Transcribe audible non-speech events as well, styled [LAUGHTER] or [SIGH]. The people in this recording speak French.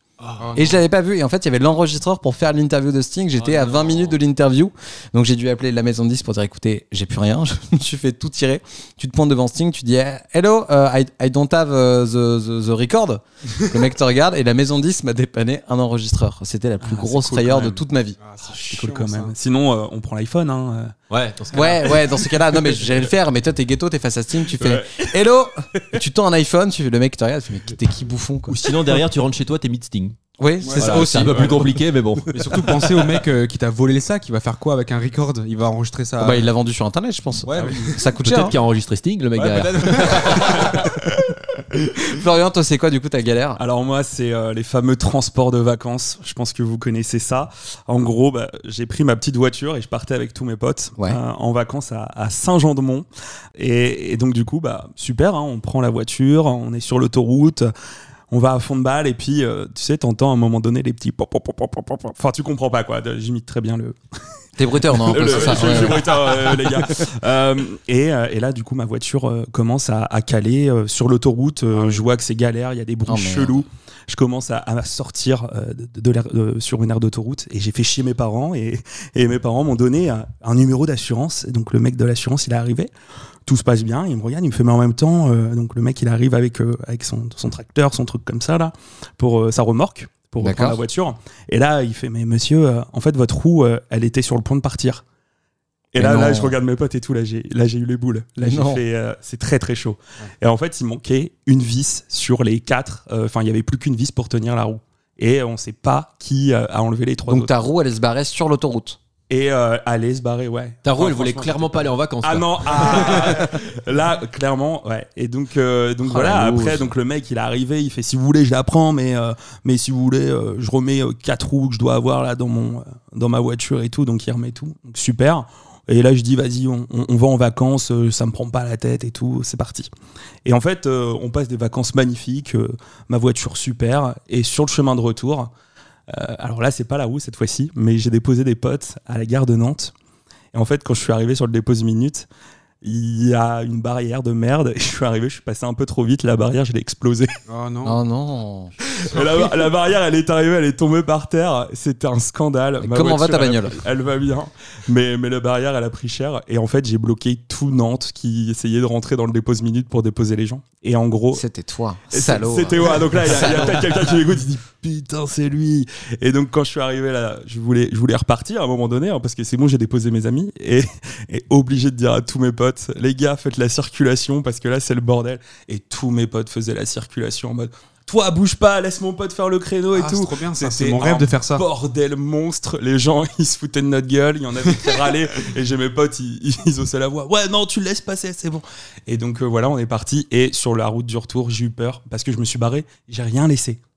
Et je l'avais pas vu. Et en fait, il y avait l'enregistreur pour faire l'interview de Sting. J'étais à 20 minutes de l'interview. Donc j'ai dû appeler la maison de 10 pour dire écoutez, j'ai plus rien. [LAUGHS] Je me suis fait tout tirer. Tu te pointes devant Sting, tu dis eh, hello, uh, I, I don't have uh, the, the, the record. Le mec te regarde et la maison de 10 m'a dépanné un enregistreur. C'était la plus Ah, grosse cool frayeur de toute ma vie. Ah, C'est cool chiant, quand ça. même. Sinon, euh, on prend l'iPhone. Hein. Ouais, dans ce cas-là. Ouais, ouais, dans ce cas-là, non mais j'allais le faire, mais toi t'es ghetto, t'es face à Sting, tu fais hello, Et tu tends un iPhone, tu le mec te regarde, tu fais mais t'es qui bouffon quoi. Ou sinon, derrière, tu rentres chez toi, t'es mid-sting. Oui, c'est Voilà, ça aussi. C'est un peu plus compliqué, mais bon. Mais surtout, pensez au mec euh, qui t'a volé le sac. Il va faire quoi avec un record? Il va enregistrer ça. Ah bah, il l'a vendu sur internet, je pense. Ouais, mais- Ça coûte cher. Peut-être hein. qu'il a enregistré Sting, le mec Ouais, derrière. [LAUGHS] [LAUGHS] Florian, toi c'est quoi du coup ta galère? Alors moi, c'est euh, les fameux transports de vacances. Je pense que vous connaissez ça. En gros, bah, j'ai pris ma petite voiture et je partais avec tous mes potes Ouais. euh, en vacances à, à Saint-Jean-de-Mont. Et, et donc du coup, bah super. hein, on prend la voiture, on est sur l'autoroute. On va à fond de balle et puis euh, tu sais, t'entends à un moment donné les petits pop, pop, pop, pop, pop, pop. Enfin, tu comprends pas quoi. J'imite très bien le, [LAUGHS] T'es bruteur, non le- c'est ça, je- ouais, suis euh, les gars. [LAUGHS] Euh, et, euh, et là, du coup, ma voiture euh, commence à, à caler euh, sur l'autoroute. Je vois que c'est galère, il y a des bruits Oh, chelous. Je commence à, à sortir de, de l'air- sur une aire d'autoroute et j'ai fait chier mes parents. Et, et mes parents m'ont donné un, un numéro d'assurance. Donc le mec de l'assurance, il est arrivé. Tout se passe bien, il me regarde, il me fait mais en même temps, euh, donc le mec il arrive avec, euh, avec son, son tracteur, son truc comme ça là, pour euh, sa remorque, pour reprendre la voiture. Et là il fait mais monsieur, euh, en fait votre roue, euh, elle était sur le point de partir. Et Mais là, là, je regarde mes potes et tout, là j'ai, là j'ai eu les boules. Là j'ai fait, euh, c'est très très chaud. Et en fait il manquait une vis sur les quatre, enfin il y avait plus qu'une vis pour tenir la roue. Et on sait pas qui a enlevé les trois Donc autres. ta roue elle se barrait sur l'autoroute. Et euh, aller se barrer, ouais. Ta roue, Enfin, elle voulait clairement pas aller en vacances. ah quoi. non, ah, là clairement, ouais. Et donc, euh, donc Oh, voilà. Après, donc le mec, il est arrivé, il fait si vous voulez, je la prends, mais euh, mais si vous voulez, euh, je remets quatre roues que je dois avoir là dans mon dans ma voiture et tout. Donc il remet tout. Donc, super. Et là, je dis vas-y, on, on- on va en vacances, ça me prend pas la tête et tout, c'est parti. Et en fait, on passe des vacances magnifiques, ma voiture super, et sur le chemin de retour. Euh, alors là, c'est pas la roue cette fois-ci, mais j'ai déposé des potes à la gare de Nantes. Et en fait, quand je suis arrivé sur le dépose minute, il y a une barrière de merde. Et je suis arrivé, je suis passé un peu trop vite. La barrière, je l'ai explosée. [LAUGHS] Oh non. Oh non. La, la barrière, elle est arrivée, elle est tombée par terre. C'était un scandale. Ma comment va ta bagnole elle, va bien. Mais, mais la barrière, elle a pris cher. Et en fait, j'ai bloqué tout Nantes qui essayait de rentrer dans le dépose minute pour déposer les gens. Et en gros, C'était toi, salaud. C'était ouais, donc là, il y a, il y a peut-être [LAUGHS] quelqu'un qui m'écoute, il dit putain, c'est lui. Et donc, quand je suis arrivé là, je voulais, je voulais repartir à un moment donné, hein, parce que c'est bon, j'ai déposé mes amis et, et obligé de dire à tous mes potes, les gars, faites la circulation parce que là, c'est le bordel. Et tous mes potes faisaient la circulation en mode. Toi, bouge pas, laisse mon pote faire le créneau et Ah, c'est tout. C'est mon rêve de faire ça. Bordel monstre, les gens [LAUGHS] ils se foutaient de notre gueule, il y en avait qui râlaient [LAUGHS] et j'ai mes potes ils, ils, la voix. Ouais, non, tu le laisses passer, c'est bon. Et donc euh, voilà, on est parti et sur la route du retour, j'ai eu peur parce que je me suis barré, j'ai rien laissé.